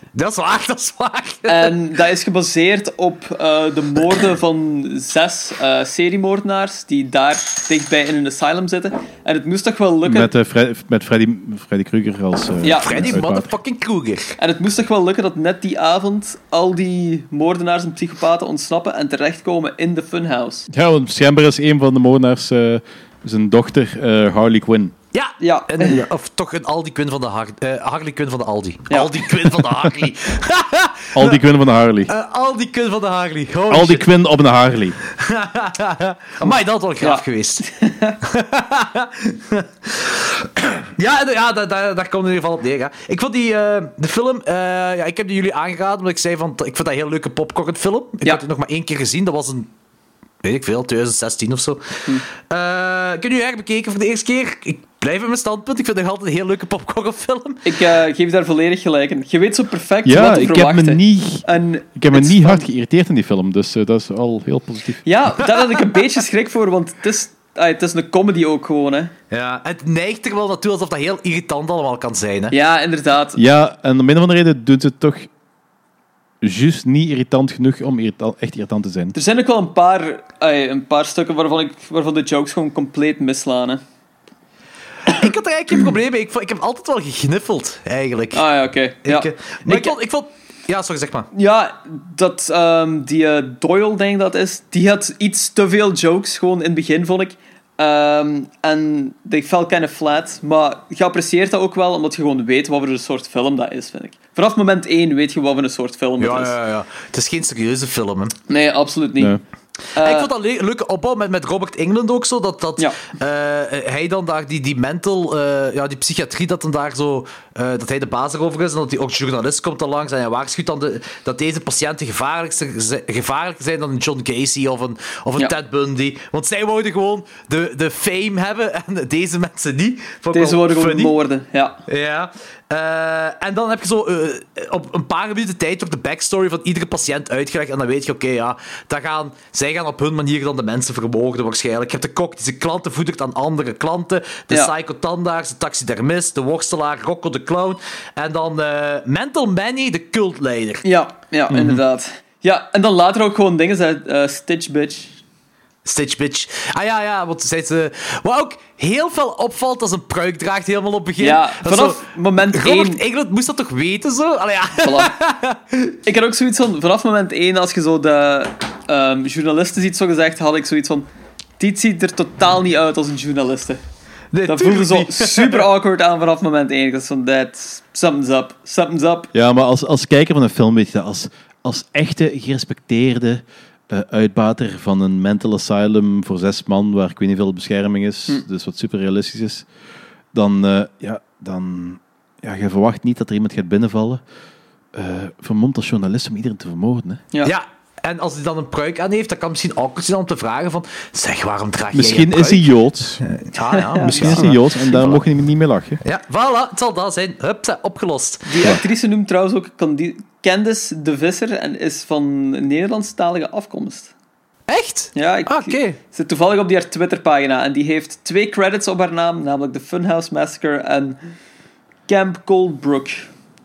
dat is waar, dat is waar. En dat is gebaseerd op eh, de moorden van zes eh, seriemoordenaars die daar dichtbij in een asylum zitten. En het moest toch wel lukken. Met, eh, Fre- met Freddy, Freddy Krueger als... eh, Ja. Freddy uitbaar. motherfucking Krueger. En het moest toch wel lukken dat net die avond al die moordenaars en psychopaten ontsnappen en terechtkomen in de funhouse. Ja, want schijnbaar is een van de moordenaars eh, zijn dochter eh, Harley Quinn. Ja. Ja. En, eh, Of toch een Aldi Quinn van de Har eh, Harley Quinn van de Aldi. Ja. Aldi Quinn van de Harley. Al die Quinn van de Harley. Ah, Eh, Aldi Quinn van de Harley. Holy Al die shit. Quinn op een Harley. Amai, dat was graaf Ja. geweest. ja, en, ja daar, daar, daar komt het in ieder geval op neer. Hè. Ik vond die eh, de film... eh, ja, ik heb die jullie aangeraden, omdat ik zei van... Ik vond dat een heel leuke popcornfilm. Ik Ja. had het nog maar één keer gezien. Dat was een... Weet ik veel, 2016 of zo. Hm. Eh, ik heb nu erg bekeken voor de eerste keer. Ik blijf in mijn standpunt. Ik vind het nog altijd een heel leuke popcornfilm. Ik eh, geef je daar volledig gelijk in. Je weet zo perfect wat Ja, te ik heb verwachten. me niet, En ik heb me het is niet van- hard geïrriteerd in die film, dus eh, dat is al heel positief. Ja, daar had ik een beetje schrik voor, want het is ah, het is een comedy ook gewoon, hè. Ja, het neigt er wel naartoe alsof dat heel irritant allemaal kan zijn. Hè? Ja, inderdaad. Ja, en om een of andere reden doet het toch juist niet irritant genoeg om irrita- echt irritant te zijn. Er zijn ook wel een paar, ah, een paar stukken waarvan, ik, waarvan de jokes gewoon compleet misslaan, hè. Ik had er eigenlijk geen probleem mee. Ik, vond- ik heb altijd wel gegniffeld, eigenlijk. Ah ja, oké. Ja. Ik, eh, maar ik, vond, ik vond... Ja, sorry, zeg maar. Ja, dat, ehm, die eh, Doyle, denk ik dat is, die had iets te veel jokes, gewoon in het begin, vond ik. Ehm, en die fell kind of flat, maar je apprecieert dat ook wel, omdat je gewoon weet wat voor een soort film dat is, vind ik. Vanaf moment 1 weet je wat voor een soort film Ja, het is. ja, ja. Het is geen serieuze film, hè. Nee, absoluut niet. Nee. En ik vond dat le- leuke opbouw met, met Robert England ook zo. Dat, dat eh, eh, hij dan daar die, die mental, eh, ja, die psychiatrie, dat, dan daar zo, eh, dat hij de baas erover is. En dat die ook journalist komt dan langs. En hij waarschuwt dan de, dat deze patiënten gevaarlijker, zi- gevaarlijker zijn dan een John Casey of een, of een Ja. Ted Bundy. Want zij wouden gewoon de, de fame hebben en deze mensen niet. Vond ik Deze wel worden gewoon funny. moorden, ja. Ja. Eh, en dan heb je zo eh, op een paar minuten tijd ook de backstory van iedere patiënt uitgelegd. En dan weet je, oké, ja, dat gaan, zij gaan op hun manier dan de mensen vermoorden waarschijnlijk. Je hebt de kok die zijn klanten voedert aan andere klanten. De Ja. psychotandaars, de taxidermist, de worstelaar, Rocco de clown. En dan eh, Mental Manny, de cultleider. Ja, ja Mhm. inderdaad. Ja, en dan later ook gewoon dingen uit eh, Stitch Bitch. Stitch bitch. Ah ja, ja, want zij ze... Wat ook heel veel opvalt als een pruik draagt helemaal op het begin. Ja, Dat is vanaf zo- moment Robert 1. Englund moest dat toch weten, zo? Allee, ja. Ik had ook zoiets van, vanaf moment 1, als je zo de ehm, journalisten ziet, zo gezegd, had ik zoiets van, dit ziet er totaal niet uit als een journaliste. Nee, Dat voelde tuurlijk zo niet. super awkward aan vanaf moment 1. Ik dacht van, that, something's up, something's up. Ja, maar als, als kijker van een film weet je dat. Als, als echte gerespecteerde eh, uitbater van een mental asylum voor zes man, waar ik weet niet veel bescherming is, Hm. dus wat super realistisch is, dan, eh, ja, dan ja, je verwacht niet dat er iemand gaat binnenvallen. eh vermomd als journalist om iedereen te vermoorden. Hè. Ja. En als hij dan een pruik aan heeft, dan kan het misschien awkward zijn om te vragen van... Zeg, waarom draag jij Misschien een is hij pruik? Joods. Ja, ja, Misschien is hij Joods en daar mocht je niet mee lachen. Ja, voilà, het zal dat zijn. Hup, eh, opgelost. Die actrice noemt trouwens ook Candi- Candice de Visser en is van Nederlandstalige afkomst. Echt? Ja, ik Ah, oké. zit toevallig op die haar Twitterpagina en die heeft twee credits op haar naam, namelijk The Funhouse Massacre en Camp Coldbrook.